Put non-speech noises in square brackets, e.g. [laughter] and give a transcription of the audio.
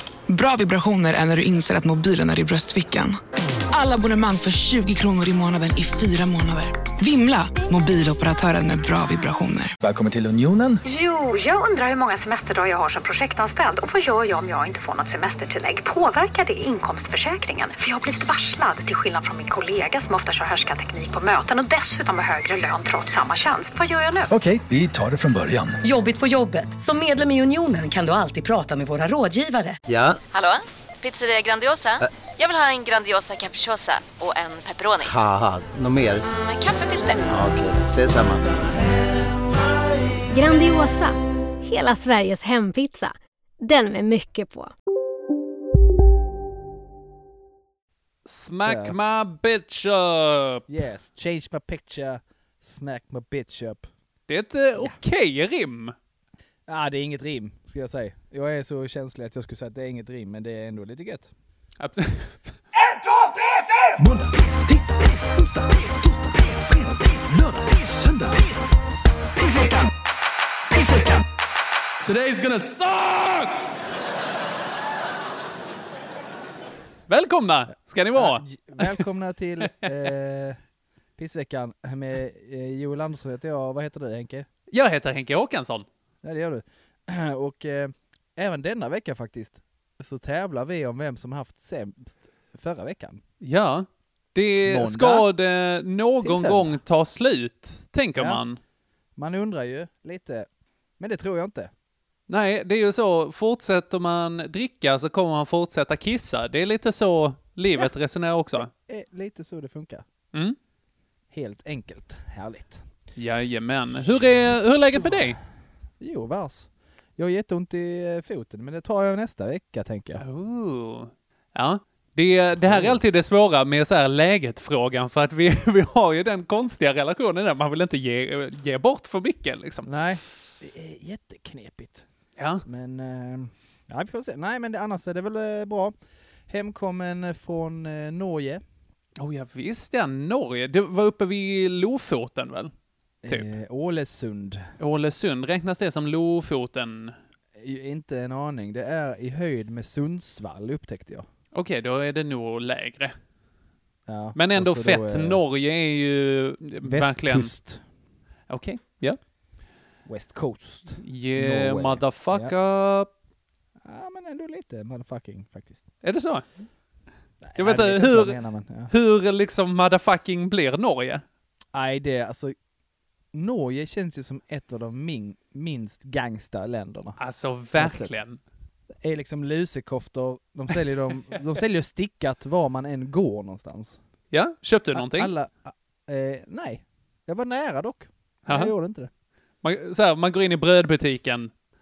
Bra vibrationer är när du inser att mobilen är i bröstfickan. Alla abonnemang för 20 kronor i månaden i fyra månader. Vimla! Mobiloperatören med bra vibrationer. Välkommen till Unionen. Jo, jag undrar hur många semesterdagar jag har som projektanställd och vad gör jag om jag inte får något semestertillägg? Påverkar det inkomstförsäkringen? För jag har blivit varslad, till skillnad från min kollega som ofta kör härskarteknik på möten och dessutom har högre lön trots samma tjänst. Vad gör jag nu? Okej, vi tar det från början. Jobbigt på jobbet. Som medlem i Unionen kan du alltid prata med våra rådgivare. Ja, Hallå? Pizzeria Grandiosa? Jag vill ha en Grandiosa capriciosa och en pepperoni. haha, något mer? Med kaffefilter. Ja, Okej, ses samma. Grandiosa, hela Sveriges hempizza. Den med mycket på. Smack Ja. my bitch up. Yes, change my picture, smack my bitch up. Det är ett eh, okej rim. Ah, det är inget rim, skulle jag säga. Jag är så känslig att jag skulle säga att det är inget rim, men det är ändå lite gött. [laughs] Absolut. Måndag, tisdag, onsdag, torsdag, fredag, lördag, söndag. I veckan, i veckan. Today's gonna suck! Välkomna ska ni vara. J- Välkomna till eh, pissveckan med eh, Joel Andersson heter jag, vad heter du Henke? Jag heter Henke Håkansson. Ja det gör du. [clears throat] Och eh, även denna vecka faktiskt, så tävlar vi om vem som haft sämst förra veckan. Ja. Det Måndag. ska det någon söndag. gång ta slut, tänker Ja. man. Man undrar ju lite, men det tror jag inte. Nej, det är ju så. Fortsätter man dricka så kommer man fortsätta kissa. Det är lite så livet resonerar också. Eh, lite så det funkar. Mm. Helt enkelt, härligt. Jajamän. Hur är, hur är läget med dig? Jo, vars. Jag har jätteont i eh, foten, men det tar jag nästa vecka tänker jag. Ooh. Ja. Det, det här är alltid det svåra med så här läget-frågan för att vi, [laughs] vi har ju den konstiga relationen där man vill inte ge, ge bort för mycket liksom. Nej, det är jätteknepigt. Ja. Men, eh, ja, vi får se. Nej, men det, annars är det väl eh, bra. Hemkommen från eh, Norge. Oh, ja visst ja, Norge. Det var uppe vid Lofoten väl? Typ. Eh, Ålesund. Ålesund, räknas det som Lofoten? I- Inte en aning. Det är i höjd med Sundsvall upptäckte jag. Okej, då är det nog lägre. Ja, Men ändå och så då, fett. eh, Norge är ju verkligen... Västkust. Okej, ja. West Coast. Yeah, Norway. motherfucker. Ja, men ändå lite motherfucking faktiskt. Är det så? Nej, Jag vet det inte, vet jag hur- vad jag menar, men, ja. Hur liksom motherfucking blir Norge? Nej, det är alltså... Norge känns ju som ett av de min, minst gangsta länderna. Alltså verkligen. Det är liksom lusekoftor, de säljer, dem, de säljer stickat var man än går någonstans. Ja, köpte du A- någonting? Alla, a- eh, nej. Jag var nära dock. Men Jaha. Jag gjorde inte det. Man, så här, man går in i brödbutiken.